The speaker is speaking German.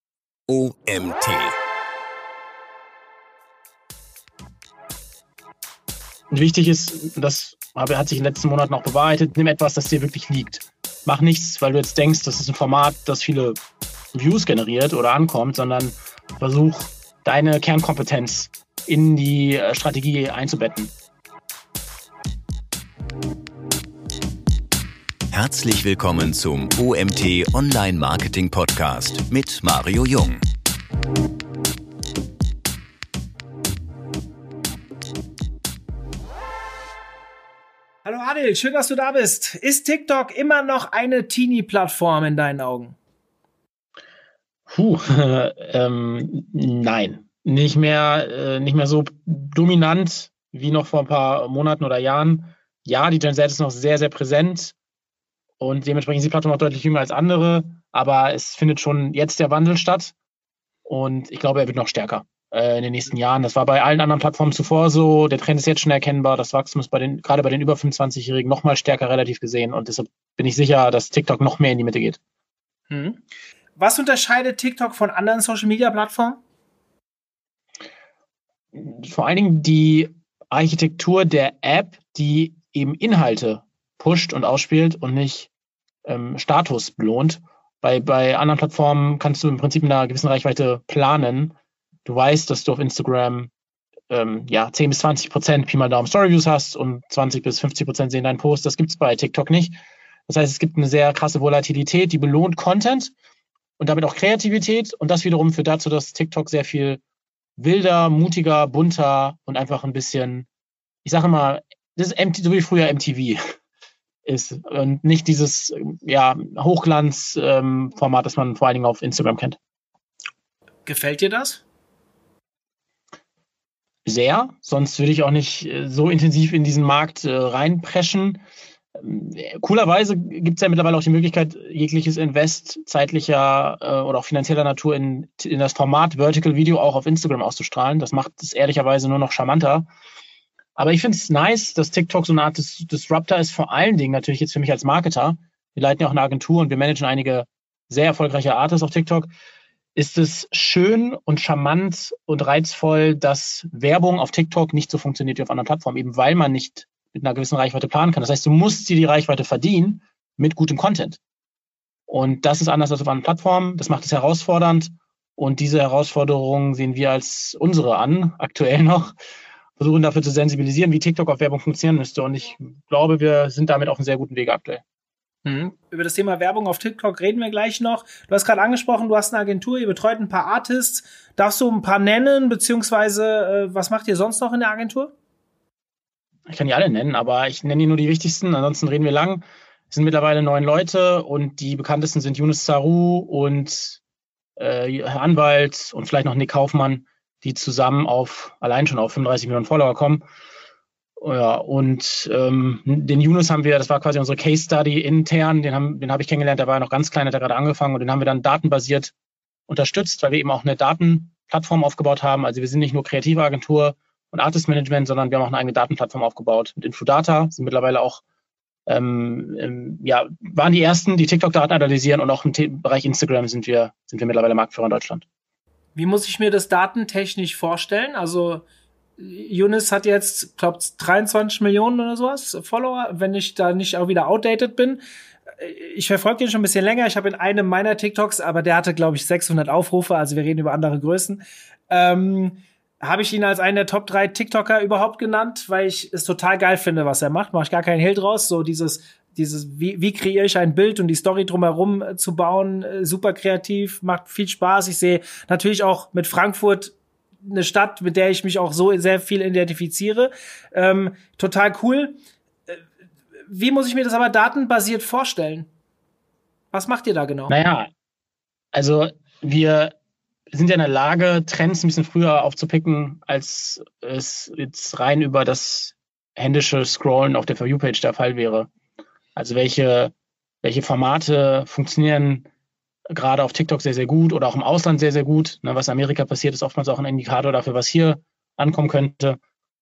OMT. Und wichtig ist, das hat sich in den letzten Monaten auch bewahrheitet, nimm etwas, das dir wirklich liegt mach nichts, weil du jetzt denkst, das ist ein Format, das viele Views generiert oder ankommt, sondern versuch deine Kernkompetenz in die äh, Strategie einzubetten. Herzlich willkommen zum OMT Online Marketing Podcast mit Mario Jung. Adil, schön, dass du da bist. Ist TikTok immer noch eine Teenie-Plattform in deinen Augen? Puh, äh, ähm, nein. Nicht mehr, äh, nicht mehr so dominant wie noch vor ein paar Monaten oder Jahren. Ja, die Gen Z ist noch sehr, sehr präsent und dementsprechend ist die Plattform auch deutlich jünger als andere, aber es findet schon jetzt der Wandel statt und ich glaube, er wird noch stärker in den nächsten Jahren. Das war bei allen anderen Plattformen zuvor so. Der Trend ist jetzt schon erkennbar. Das Wachstum ist bei den, gerade bei den über 25-Jährigen noch mal stärker relativ gesehen. Und deshalb bin ich sicher, dass TikTok noch mehr in die Mitte geht. Hm. Was unterscheidet TikTok von anderen Social-Media-Plattformen? Vor allen Dingen die Architektur der App, die eben Inhalte pusht und ausspielt und nicht ähm, Status belohnt. Bei, bei anderen Plattformen kannst du im Prinzip in einer gewissen Reichweite planen, du weißt, dass du auf Instagram ähm, ja, 10 bis 20 Prozent Pi mal Daumen Storyviews hast und 20 bis 50 Prozent sehen deinen Post. Das gibt es bei TikTok nicht. Das heißt, es gibt eine sehr krasse Volatilität, die belohnt Content und damit auch Kreativität. Und das wiederum führt dazu, dass TikTok sehr viel wilder, mutiger, bunter und einfach ein bisschen, ich sage mal, das ist so wie früher MTV ist und nicht dieses ja, Hochglanz-Format, ähm, das man vor allen Dingen auf Instagram kennt. Gefällt dir das? Sehr, sonst würde ich auch nicht äh, so intensiv in diesen Markt äh, reinpreschen. Ähm, coolerweise gibt es ja mittlerweile auch die Möglichkeit, jegliches Invest zeitlicher äh, oder auch finanzieller Natur in, in das Format Vertical Video auch auf Instagram auszustrahlen. Das macht es ehrlicherweise nur noch charmanter. Aber ich finde es nice, dass TikTok so eine Art Dis Disruptor ist, vor allen Dingen natürlich jetzt für mich als Marketer. Wir leiten ja auch eine Agentur und wir managen einige sehr erfolgreiche Artists auf TikTok ist es schön und charmant und reizvoll, dass Werbung auf TikTok nicht so funktioniert wie auf anderen Plattformen, eben weil man nicht mit einer gewissen Reichweite planen kann. Das heißt, du musst dir die Reichweite verdienen mit gutem Content. Und das ist anders als auf anderen Plattformen. Das macht es herausfordernd. Und diese Herausforderungen sehen wir als unsere an, aktuell noch. Versuchen dafür zu sensibilisieren, wie TikTok auf Werbung funktionieren müsste. Und ich glaube, wir sind damit auf einem sehr guten Weg aktuell. Mhm. Über das Thema Werbung auf TikTok reden wir gleich noch. Du hast gerade angesprochen, du hast eine Agentur, ihr betreut ein paar Artists. Darfst du ein paar nennen, beziehungsweise äh, was macht ihr sonst noch in der Agentur? Ich kann die alle nennen, aber ich nenne die nur die wichtigsten, ansonsten reden wir lang. Es sind mittlerweile neun Leute und die bekanntesten sind Yunus Saru und äh, Herr Anwalt und vielleicht noch Nick Kaufmann, die zusammen auf allein schon auf 35 Millionen Follower kommen. Ja, und ähm, den Yunus haben wir, das war quasi unsere Case Study intern, den habe den hab ich kennengelernt, der war ja noch ganz klein, hat er gerade angefangen und den haben wir dann datenbasiert unterstützt, weil wir eben auch eine Datenplattform aufgebaut haben. Also wir sind nicht nur kreative Agentur und Artist Management, sondern wir haben auch eine eigene Datenplattform aufgebaut mit Infodata, sind mittlerweile auch ähm, ähm, ja, waren die ersten, die TikTok-Daten analysieren und auch im Bereich Instagram sind wir, sind wir mittlerweile Marktführer in Deutschland. Wie muss ich mir das datentechnisch vorstellen? Also Yunus hat jetzt, glaube 23 Millionen oder sowas Follower, wenn ich da nicht auch wieder outdated bin. Ich verfolge den schon ein bisschen länger. Ich habe in einem meiner TikToks, aber der hatte, glaube ich, 600 Aufrufe. Also wir reden über andere Größen. Ähm, habe ich ihn als einen der Top 3 TikToker überhaupt genannt, weil ich es total geil finde, was er macht. Mache ich gar keinen Hehl draus. So dieses, dieses, wie, wie kreiere ich ein Bild und die Story drumherum äh, zu bauen, äh, super kreativ, macht viel Spaß. Ich sehe natürlich auch mit Frankfurt eine Stadt, mit der ich mich auch so sehr viel identifiziere. Ähm, total cool. Äh, wie muss ich mir das aber datenbasiert vorstellen? Was macht ihr da genau? Naja, also wir sind ja in der Lage, Trends ein bisschen früher aufzupicken, als es jetzt rein über das händische Scrollen auf der For You-Page der Fall wäre. Also welche welche Formate funktionieren gerade auf TikTok sehr, sehr gut oder auch im Ausland sehr, sehr gut. Ne, was in Amerika passiert, ist oftmals auch ein Indikator dafür, was hier ankommen könnte.